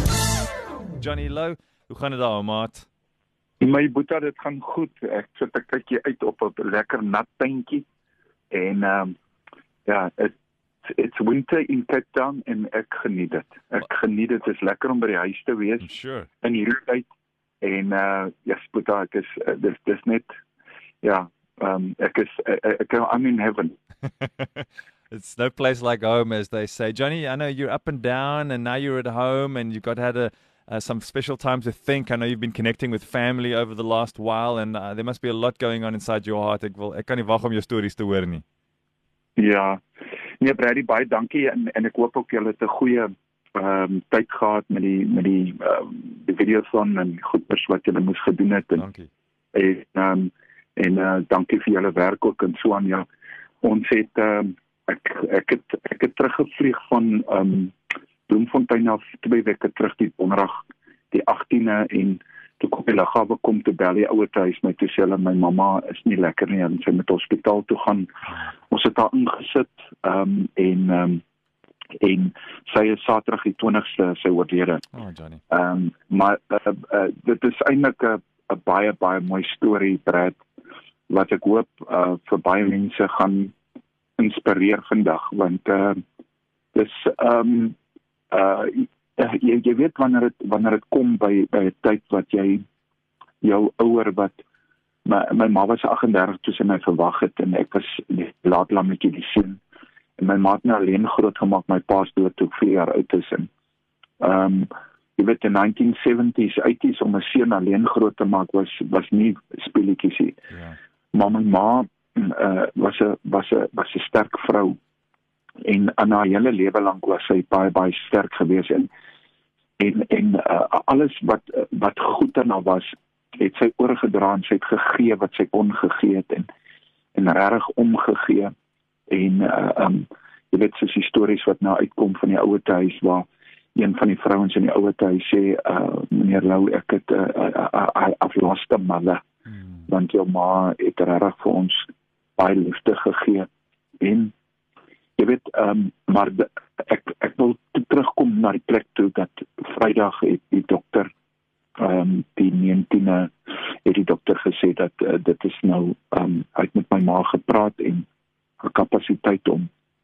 Johnny Lou, hoe gaan dit daar, maat? My boetie, dit gaan goed. Ek sit 'n kykie uit op 'n lekker nat tuintjie en ehm um, ja, dit it's winter in Cape Town en ek geniet dit. Ek geniet dit. Dit is lekker om by die huis te wees. I'm sure. In hierdie tyd en uh ja, spoed ek is uh, dis dis net ja, ehm um, ek is ek, ek I'm in heaven. it's no place like home as they say. Johnny, I know you're up and down and now you're at home and you've got had a uh, some special time to think. I know you've been connecting with family over the last while and uh, there must be a lot going on inside your heart. Ek wil ek kan nie wag om jou stories te hoor nie. Ja. Nee, Brady, baie dankie en en ek hoop ook julle het 'n goeie ehm um, tyd gehad met die met die ehm um, die video's van en goeders wat julle moes gedoen het en Dankie. en ehm um, en uh, dankie vir julle werk ook en so aan ja. Ons het ehm um, ek ek het ek het teruggevlieg van ehm um, Bloemfontein af twee weke terug die donderdag die 18de en toe kom die lughawe kom te bel die ouer huis my toe sê hulle my mamma is nie lekker nie en sy moet hospitaal toe gaan. Ons het daar ingesit ehm um, en ehm um, en sy is Saterdag die 20ste sy oorlede. Oh, Johnny. Ehm um, maar uh, uh, dit is eintlik 'n 'n baie baie mooi storie Brad wat ek hoop uh, vir baie mense gaan inspireer vandag want uh, dis ehm um, uh, jy jy weet wanneer dit wanneer dit kom by by 'n tyd wat jy jou ouer wat my my ma was 38 toe sy my verwag het en ek was laat lammetjie die seun en my ma het my alleen grootgemaak my pa's dood toe ek 4 jaar oud is en ehm um, jy weet in 1970s 80s om 'n seun alleen groot te maak was was nie speletjies nie. Ja. Maar my ma uh, was 'n was 'n was 'n sterk vrou en aan haar hele lewe lank was sy baie baie sterk geweest en en en uh, alles wat wat goed aan haar was het sy oorgedra en sy het gegee wat sy kon gegee het en en regtig omgegee en uh, um jy weet soos stories wat nou uitkom van die ouer huis waar een van die vrouens in die ouer huis sê uh meneer Lou ek het 'n uh, uh, uh, uh, aflaste mother Hmm. want jou ma het regtig vir ons baie liefde gegee en jy weet um, maar de, ek ek wil terugkom na die plek toe dat Vrydag het die dokter ehm um, die 19de het die dokter gesê dat uh, dit is nou ehm um, hy het met my ma gepraat en haar kapasiteit om